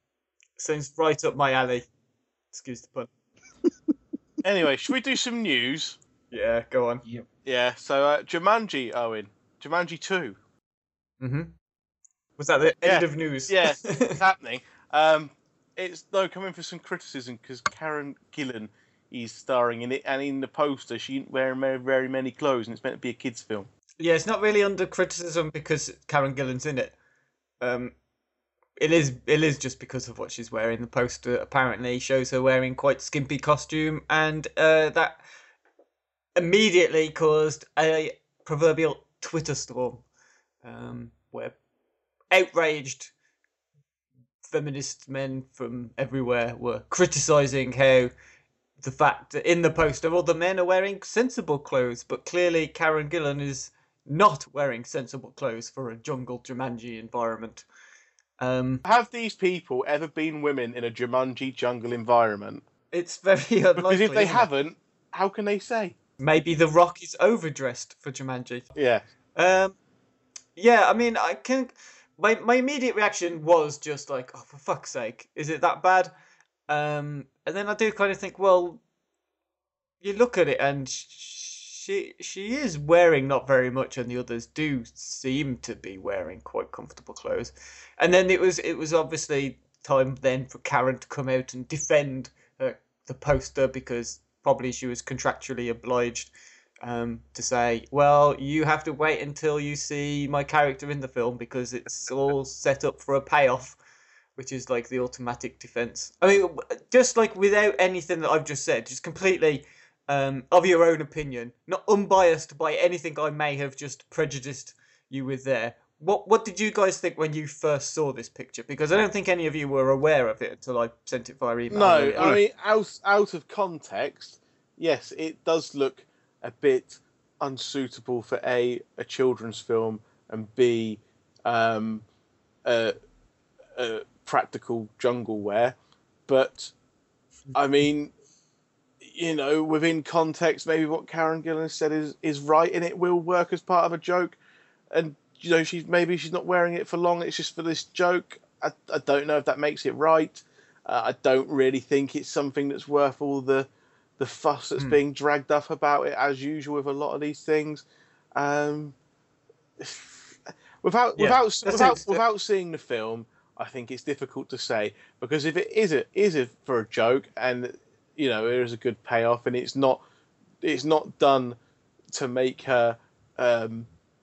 Sounds right up my alley. Excuse the pun. Anyway, should we do some news? Yeah, go on. Yeah. So uh, Jumanji, Owen. Jumanji two. Mm-hmm. Was that the end Yeah. of news? Yeah, it's happening. Um, it's though coming for some criticism because Karen Gillan is starring in it, and in the poster she ain't wearing very, very many clothes, and it's meant to be a kids' film. Yeah, it's not really under criticism because Karen Gillan's in it. Um, it is it is just because of what she's wearing. The poster apparently shows her wearing quite skimpy costume, and uh, that immediately caused a proverbial Twitter storm, um, where outraged feminist men from everywhere were criticizing how the fact that in the poster all the men are wearing sensible clothes, but clearly Karen Gillan is not wearing sensible clothes for a jungle Jumanji environment. Um, Have these people ever been women in a Jumanji jungle environment? it's very unlikely. Because if they isn't it? haven't, how can they say? Maybe The Rock is overdressed for Jumanji. Yeah. Um, yeah, I mean, I can. My my immediate reaction was just like, oh, for fuck's sake, is it that bad? Um, and then I do kind of think, well, you look at it and she she is wearing not very much, and the others do seem to be wearing quite comfortable clothes. And then it was it was obviously time then for Karen to come out and defend uh, the poster because probably she was contractually obliged um, to say, well, you have to wait until you see my character in the film because it's all set up for a payoff, which is like the automatic defense. I mean, just like without anything that I've just said, just completely um, of your own opinion, not unbiased by anything I may have just prejudiced you with there. What what did you guys think when you first saw this picture? Because I don't think any of you were aware of it until I sent it via email. No, I mean out out of context, yes, it does look a bit unsuitable for a a children's film and b um, a, a practical jungle wear, but I mean, you know, within context, maybe what Karen Gillan said is is right, and it will work as part of a joke, and you know, she's maybe she's not wearing it for long. It's just for this joke. I, I don't know if that makes it right. Uh, I don't really think it's something that's worth all the the fuss that's Hmm. being dragged up about it, as usual with a lot of these things. Um, without Yeah, without without without seeing the film, I think it's difficult to say because if it is a is it for a joke and you know there is a good payoff and it's not it's not done to make her um,